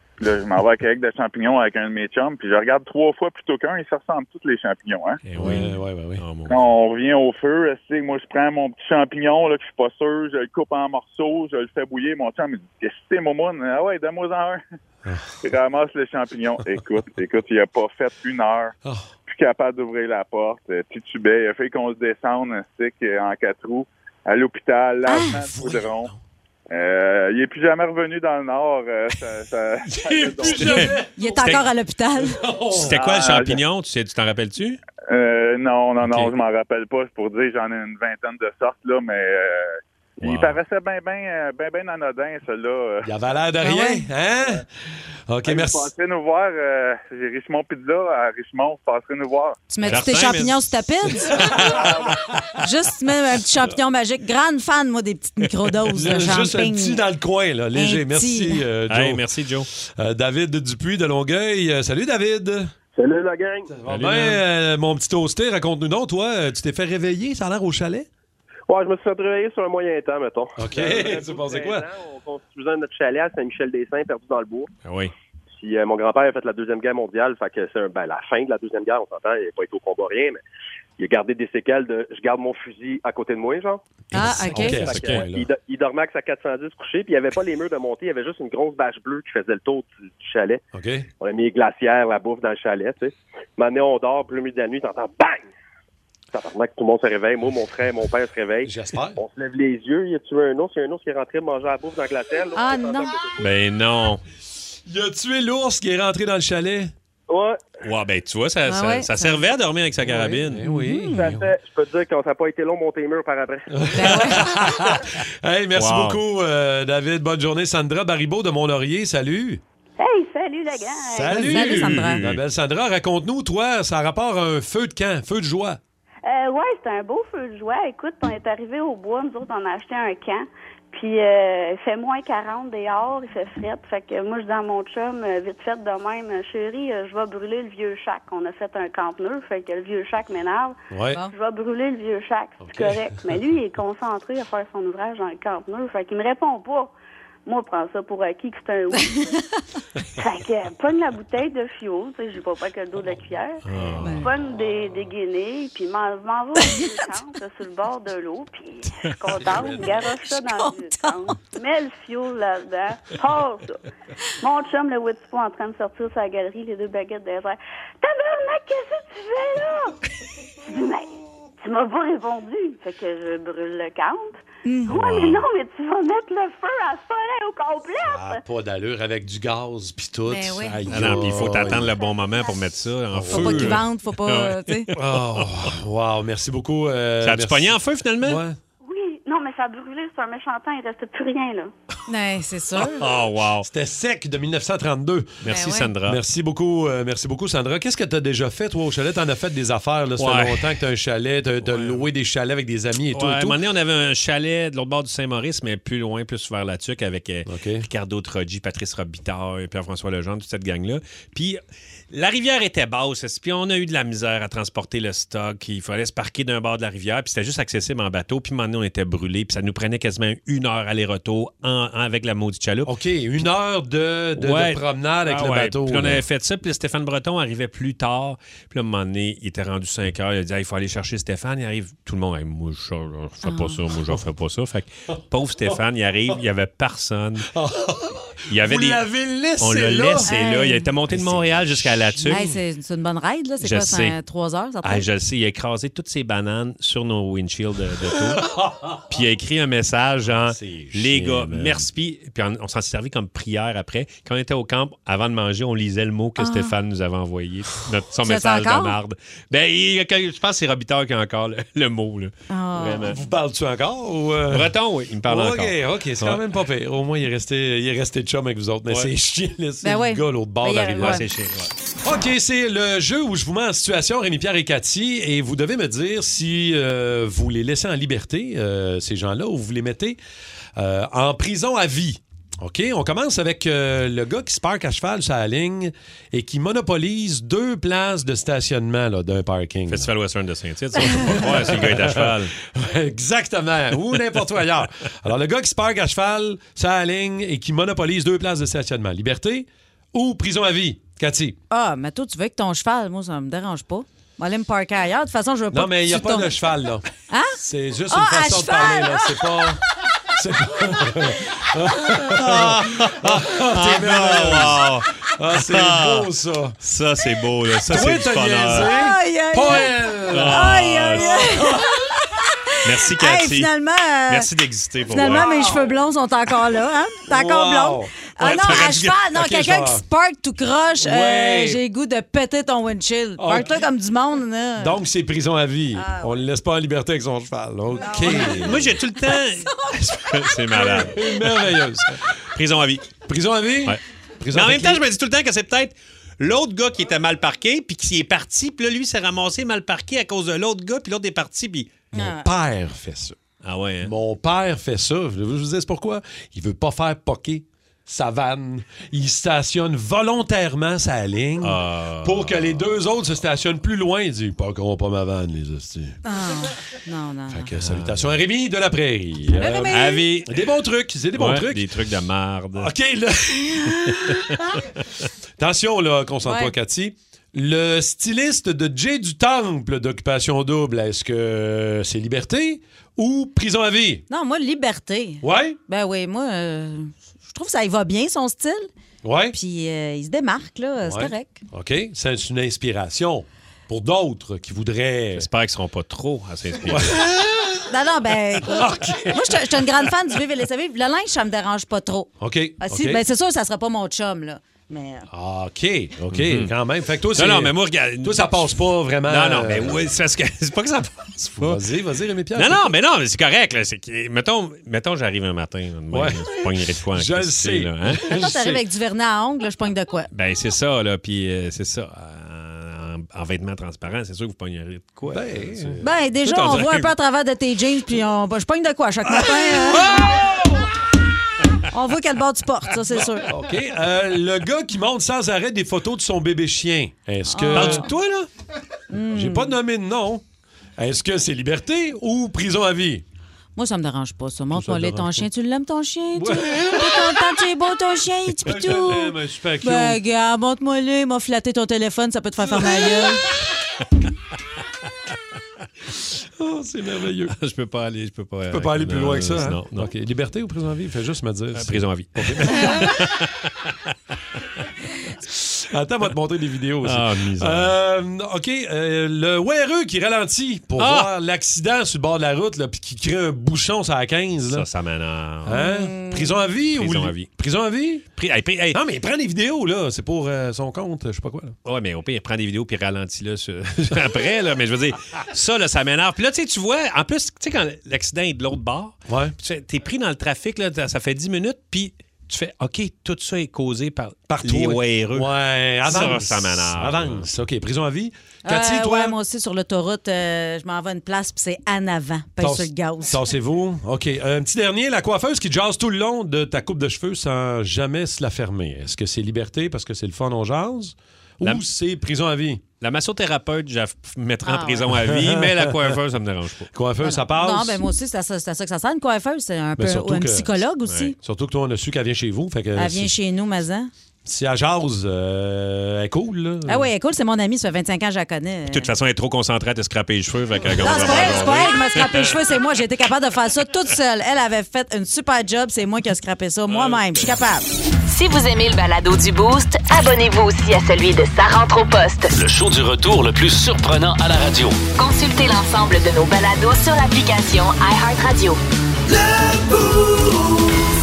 Puis là, je m'en vais à Québec de champignons avec un de mes chums. Puis je regarde trois fois plutôt qu'un. Ils se ressemblent tous les champignons. Hein? Ouais, ouais, ouais, ouais. Quand on revient au feu, tu sais, moi, je prends mon petit champignon, là, que je suis pas sûr, je le coupe en morceaux, je le fais bouillir. Mon chum me dit, qu'est-ce que c'est, Momoun? Ah ouais, donne-moi en un. Il ramasse le champignon. Écoute, écoute, il a pas fait une heure. Plus capable d'ouvrir la porte. Euh, Titubé, il a fait qu'on se descende un stick euh, en quatre roues à l'hôpital, lavement de poudron. Euh, il est plus jamais revenu dans le Nord. euh, ça- ça- Il est encore à l'hôpital. C'était quoi le Ah, champignon? Tu sais, tu t'en rappelles-tu? Euh, non, non, non, Ok. je m'en rappelle pas. C'est pour dire j'en ai une vingtaine de sortes, là, mais euh, il paraissait bien, bien, bien, bien anodin, celui-là. euh. Il avait Ah l'air de rien, hein? OK, merci. Vous passerez nous voir, euh, j'ai Richemont Pizza à Richemont, vous passerez nous voir. Tu mets tes champignons sur ta pizza? Juste, tu mets un petit champignon magique. Grande fan, moi, des petites microdoses de Juste un champagne. petit dans le coin, là, léger. Un Merci, petit. euh, Joe. Hey, merci, Joe. David Dupuis de Longueuil. Euh, salut, David. Salut la gang. Ben, euh, mon petit toasté, raconte-nous donc, toi, euh, tu t'es fait réveiller, ça a l'air au chalet? Ouais, je me suis fait réveiller sur un moyen temps, mettons. OK. Euh, Tu pensais quoi? On construisait notre chalet à Saint-Michel-des-Saints, perdu dans le bois. Oui. Puis euh, mon grand-père a fait la Deuxième Guerre mondiale, fait que c'est un- ben, la fin de la Deuxième Guerre, on s'entend, il n'a pas été au combat, rien, mais il a gardé des séquelles de « je garde mon fusil à côté de moi », genre. Ah, OK. OK, à Fait ce que, point-là. euh, il, do- il dormait avec sa 410 couchée, puis il n'y avait pas les murs de montée, il y avait juste une grosse bâche bleue qui faisait le tour du, du chalet. OK. On a mis les glacières, la bouffe dans le chalet, tu sais. Maintenant, on dort, puis le milieu de la nuit, t'entends « bang ». Tabarnak, tout le monde se réveille. Moi, mon frère, mon père se réveillent. J'espère. On se lève les yeux. Il y a tué un ours. Il y a un ours qui est rentré manger la bouffe dans la glacière. L'ours Ah est non! Ben non. Il a tué l'ours qui est rentré dans le chalet. Ouais. Ouais, ben tu vois, ça, Ah ça- ouais, ça ça- servait à dormir avec sa carabine. ben oui. Ça fait- je peux te dire qu'on n'a pas été long monter les murs par après. Hey, merci Wow. beaucoup, euh, David. Bonne journée. Sandra Baribeau de Mont-Laurier, salut. Hey, salut la gang! Salut. Ma belle Sandra, raconte-nous, toi, ça a rapport à un feu de camp, feu de joie. Euh, ouais, c'était un beau feu de joie. Écoute, on est arrivé au bois, nous autres, on a acheté un camp. Puis, euh, il fait moins 40 dehors, il fait fret. Fait que moi, je dis à mon chum, euh, vite fait de même, chérie, euh, je vais brûler le vieux shack. On a fait un campneur, fait que le vieux shack m'énerve. Ouais. Je vais brûler le vieux shack, c'est correct. Mais lui, il est concentré à faire son ouvrage dans le campneur, fait qu'il me répond pas. Moi, je prends ça pour acquis que c'est un oui. fait que, euh, pogne la bouteille de fio, tu sais, j'ai pas pas que le dos de la cuillère. Pogne des, des guinées, puis m'en m'en vais au vieux centre, là, sur le bord de l'eau, puis je suis contente, garoche ça dans le vieux centre, mets le fio là-dedans, passe ça. Mon chum, le Witsipo, en train de sortir sa galerie, les deux baguettes derrière. Tabarnak, qu'est-ce que tu fais là? Je dis, mais tu m'as pas répondu. Fait que je brûle le camp. Ouais, mais non, mais tu vas mettre le feu à ce soleil au complet. Ah, pas d'allure avec du gaz puis tout. Ben oui. Aïe, Ah non, puis il faut aïe. attendre le bon moment pour mettre ça en Faut feu. pas qu'il là. vente, faut pas, euh, tu sais. Oh, wow, merci beaucoup. euh, Ça a-tu merci. pogné en feu, finalement? Ouais. Oui, non, mais ça a brûlé, c'est un méchant temps, il reste plus rien, là. Ouais, c'est sûr. Oh, wow. C'était sec de 1932. Ah, Merci, Ben ouais. Sandra. Merci beaucoup, euh, merci beaucoup, Sandra. Qu'est-ce que tu as déjà fait, toi, au chalet? T'en as fait des affaires, là. Ça fait Ouais. longtemps que tu as un chalet, tu as, loué des chalets avec des amis et Ouais, tout. à et un tout. moment donné, on avait un chalet de l'autre bord du Saint-Maurice, mais plus loin, plus vers la Tuque, avec euh, Ricardo Trogi, Patrice Robitaille, Pierre-François Legendre, toute cette gang-là. Puis la rivière était basse, puis on a eu de la misère à transporter le stock. Il fallait se parquer d'un bord de la rivière, puis c'était juste accessible en bateau. Puis à un moment donné, on était brûlés, puis ça nous prenait quasiment une heure aller-retour en- en- avec la maudite chaloupe. OK, une heure de, de- de Ouais. promenade avec Ah le ouais. bateau. Puis on là. avait fait ça, puis Stéphane Breton arrivait plus tard. Puis là, à un moment donné, il était rendu 5 heures. Il a dit Ah, il faut aller chercher Stéphane. Il arrive, tout le monde, Hey, moi, je ne fais pas ça, Ah. moi, je fais pas ça. Fait que, pauvre Stéphane, il arrive, il n'y avait personne. Il y avait Vous des- l'avez laissé On l'a là? laissé là. Hey. Il était monté de Montréal jusqu'à la tuque. Hey, c'est c'est une bonne ride, là. C'est Je quoi, sais. c'est 3 heures, ça te Ah, prend? je le sais, il a écrasé toutes ses bananes sur nos windshields de, de tour. puis il a écrit un message genre Les gars, merci. Puis on, on s'en est servi comme prière après. Quand on était au camp, avant de manger, on lisait le mot que Ah. Stéphane nous avait envoyé, notre- son Tu l'as message de encore? marde. Ben, il y a quelqu'un- je pense que c'est Robitaille qui a encore le, le mot. Là. Ah. Vous parles-tu encore? Ou euh? Breton, oui, il me parle OK, encore. OK, c'est quand même pas pire. Au moins, il est resté, il est resté chum avec vous autres. Mais Ouais. c'est chiant, laisser Ben ouais. le gars l'autre bord Ben, de la il y a- rivière. ouais, c'est chiant, OK, c'est le jeu où je vous mets en situation, Rémi-Pierre et Cathy, et vous devez me dire si euh, vous les laissez en liberté, euh, ces gens-là, ou vous les mettez euh, en prison à vie. OK, on commence avec euh, le gars qui se parque à cheval sur la ligne et qui monopolise deux places de stationnement là, d'un parking. Festival Western de Saint-Tite, ça, on peut pas croire si le gars est à cheval. Exactement. Ou n'importe où ailleurs. Alors, le gars qui se parque à cheval, ça aligne et qui monopolise deux places de stationnement. Liberté, ou prison à vie, Cathy? Ah, mais toi, tu veux que ton cheval, moi, ça me dérange pas. On va aller me parker ailleurs. De toute façon, je veux pas. Non, mais il n'y a pas de cheval. cheval, là. Hein? C'est juste Ah, une à façon de cheval! parler, là. C'est pas. C'est pas. Ah, t'es malade. Ah, c'est beau, ça. Ça, c'est beau, là. Ça, Toi, c'est du t'as bonheur. Aïe, aïe, aïe. Pas elle. Aïe, Ah, aïe, aïe. Merci, Hey, Cathy. finalement, euh, Merci d'exister pour Finalement, moi. Oh. mes cheveux blonds sont encore là, hein? T'es encore Wow. blonde? Ah Ouais, non, t'aurais à dû- cheval, non, Ok, je quelqu'un vais- qui spark tout croche, euh, Ouais. j'ai le goût de péter ton windshield. Parle-toi comme du monde, là. Donc, c'est prison à vie. Ah, On le laisse pas en liberté avec son cheval. là. OK. Moi, j'ai tout le temps. c'est malade. Merveilleuse. Prison à vie. Prison à vie? Ouais. Prison Mais en à même vie. temps, je me dis tout le temps que c'est peut-être l'autre gars qui était mal parqué, puis qui est parti, puis là, lui, s'est ramassé mal parqué à cause de l'autre gars, puis l'autre est parti, puis. Mon père fait ça. Ah ouais. Mon père fait ça. Je vous dis pourquoi. Il veut pas faire poquer sa vanne. Il stationne volontairement sa ligne Ah. pour que les deux autres se stationnent plus loin. Il dit Pas qu'on pas ma vanne, les hosties. Ah, non, non. Fait que salutations à Rémi de la Prairie. Euh, Salut, Rémi. À vie. Des bons trucs, c'est des bons Ouais, trucs. Des trucs de marde. OK, là. Attention, là, concentre-toi, Ouais. Cathy. Le styliste de Jay du Temple d'Occupation Double, est-ce que c'est liberté ou prison à vie? Non, moi, liberté. Ouais? Ben oui, moi, euh, je trouve que ça y va bien, son style. Ouais? Puis euh, il se démarque, là, c'est Ouais. correct. OK, c'est une inspiration pour d'autres qui voudraient... J'espère qu'ils ne seront pas trop à s'inspirer. Non, non, ben, écoute, moi, je suis- je suis une grande fan du Vive et laissez vivre. Le linge, ça me dérange pas trop. OK, Ah, si, OK. ben, c'est sûr, ça sera pas mon chum, là. Mais. euh, Ah, OK, OK, Mhm. quand même. Fait que toi, Non, c'est- non, mais moi, regarde. Toi, ça passe pas vraiment... Non, non, mais euh, oui, c'est parce que c'est pas que ça passe pas. Vas-y, vas-y, Rémi-Pierre. Non, non, mais non, mais c'est correct. Là, c'est que- mettons, mettons j'arrive un matin, là, demain, Ouais. je pognerai de quoi. en Je le Christie, sais. là, hein? Quand t'arrives avec du vernis à ongles, là, je pogne de quoi? Ben, c'est ça, là, puis euh, c'est ça. En, en vêtements transparents, c'est sûr que vous pognerez de quoi. là, c'est- Ben, déjà, Tout en on voit un direct. peu à travers de tes jeans, puis on... ben, je pogne de quoi chaque matin? hein? Oh! on voit quel bord tu portes, ça, c'est sûr. OK, euh, le gars qui monte sans arrêt des photos de son bébé chien, est-ce Ah. que... Parles-tu de toi, là? Hmm. J'ai pas nommé de nom. Est-ce que c'est liberté ou prison à vie? Moi, ça me dérange pas, ça. Montre-moi te les dérange ton pas? chien. Tu l'aimes, ton chien? Tu es content, tu es beau, ton chien, tu peux tout. super Ben, gars, montre-moi les m'a flatté ton téléphone, ça peut te faire faire ma gueule. Oh, c'est merveilleux. je peux pas aller, je peux pas. Je peux pas aller plus loin que ça. hein? Euh, Non, non. OK. Liberté ou prison à vie? Fais juste me dire. Euh, si- prison à vie. Attends, on va te montrer des vidéos aussi. Ah, misère. Euh, OK. euh, le WRE qui ralentit pour Ah! voir l'accident sur le bord de la route, là, puis qui crée un bouchon sur la 15. Là. Ça, ça m'énerve. Hein? Prison à vie ou. Prison li- à vie. Prison à vie? Pri- hey, pri- hey. Non, mais prends des vidéos, là. C'est pour euh, son compte, je sais pas quoi. Là. Ouais, mais au pire, prends des vidéos puis ralentis-le sur- après, là. Mais je veux dire, ça, là, ça m'énerve. Puis là, tu sais, tu vois, en plus, tu sais, quand l'accident est de l'autre bord, Ouais. tu sais, t'es pris dans le trafic, là, ça- ça fait 10 minutes, puis tu fais, OK, tout ça est causé par, Par les toi. WRE. Ouais, avance. Ça, ça m'énerve. Avance. OK, prison à vie. Euh, Cathy, toi. ouais, moi aussi, sur l'autoroute, euh, je m'en vais à une place, puis c'est en avant, pas Tasse- sur le gaz. Tassez-vous. OK. Euh, Un petit dernier, la coiffeuse qui jase tout le long de ta coupe de cheveux sans jamais se la fermer. Est-ce que c'est liberté parce que c'est le fun, on jase? Ou La- c'est prison à vie? La massothérapeute, je la f- mettrai Ah, en prison à vie, mais la coiffeuse, ça me dérange pas. Coiffeuse, ça passe? Non, ben moi aussi, c'est à ça, c'est à ça que ça sert. Une coiffeuse, c'est un Mais peu ou un que- psychologue aussi. Ouais. Surtout que toi, on a su qu'elle vient chez vous. Fait que Elle si, vient chez nous, Mazan. si elle jase, euh, elle est cool. Là. Ah oui, cool, c'est mon amie, ça fait 25 ans que je la connais. De toute façon, elle est trop concentrée à te scraper les cheveux. Fait qu'elle Non, commence à c'est pas elle, c'est pas m'aborder. elle qui m'a scrappé les cheveux, c'est moi. J'ai été capable de faire ça toute seule. Elle avait fait une super job, c'est moi qui ai scrappé ça moi-même. Je suis capable. Si vous aimez le balado du Boost, abonnez-vous aussi à celui de Sa rentre au poste. Le show du retour le plus surprenant à la radio. Consultez l'ensemble de nos balados sur l'application iHeartRadio. Le Boost.